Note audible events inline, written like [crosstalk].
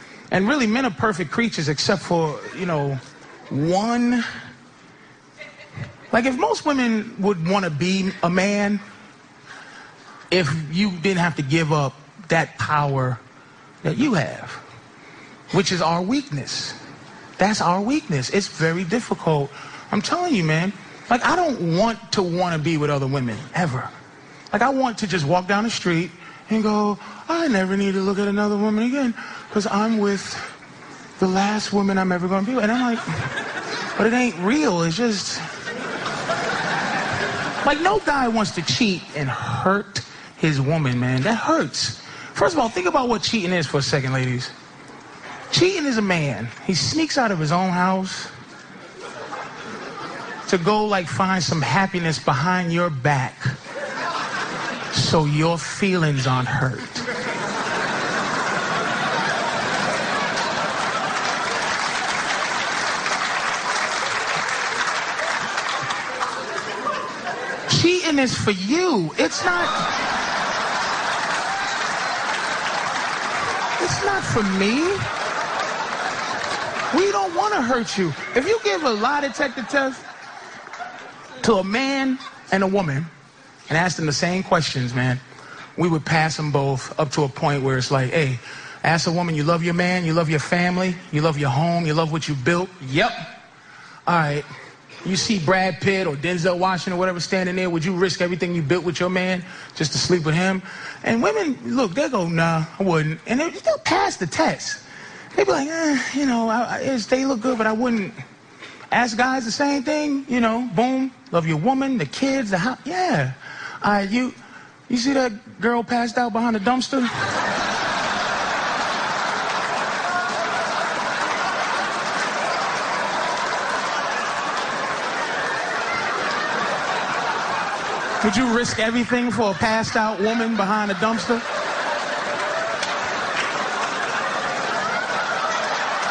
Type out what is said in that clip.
And really, men are perfect creatures except for, you know, one. Like, if most women would want to be a man, if you didn't have to give up that power that you have, which is our weakness. That's our weakness. It's very difficult. I'm telling you, man. Like, I don't want to want to be with other women ever. Like, I want to just walk down the street and go, I never need to look at another woman again because I'm with the last woman I'm ever going to be with. And I'm like, [laughs] but it ain't real. It's just. [laughs] Like, no guy wants to cheat and hurt his woman, man. That hurts. First of all, think about what cheating is for a second, ladies. Cheating is a man. He sneaks out of his own house to go, like, find some happiness behind your back so your feelings aren't hurt. Cheating is for you. It's not. It's not for me. We don't want to hurt you. If you give a lie detector test to a man and a woman and ask them the same questions, man, we would pass them both up to a point where it's like, hey, ask a woman, you love your man, you love your family, you love your home, you love what you built. Yep. All right. You see Brad Pitt or Denzel Washington or whatever standing there, would you risk everything you built with your man just to sleep with him? And women, look, they go, nah, I wouldn't. And they- they'll pass the test. They be like, eh, you know, I, I, it's- they look good, but I wouldn't. Ask guys the same thing, you know, boom, love your woman, the kids, the house. Yeah. All right, you, you see that girl passed out behind the dumpster? Would you risk everything for a passed out woman behind a dumpster?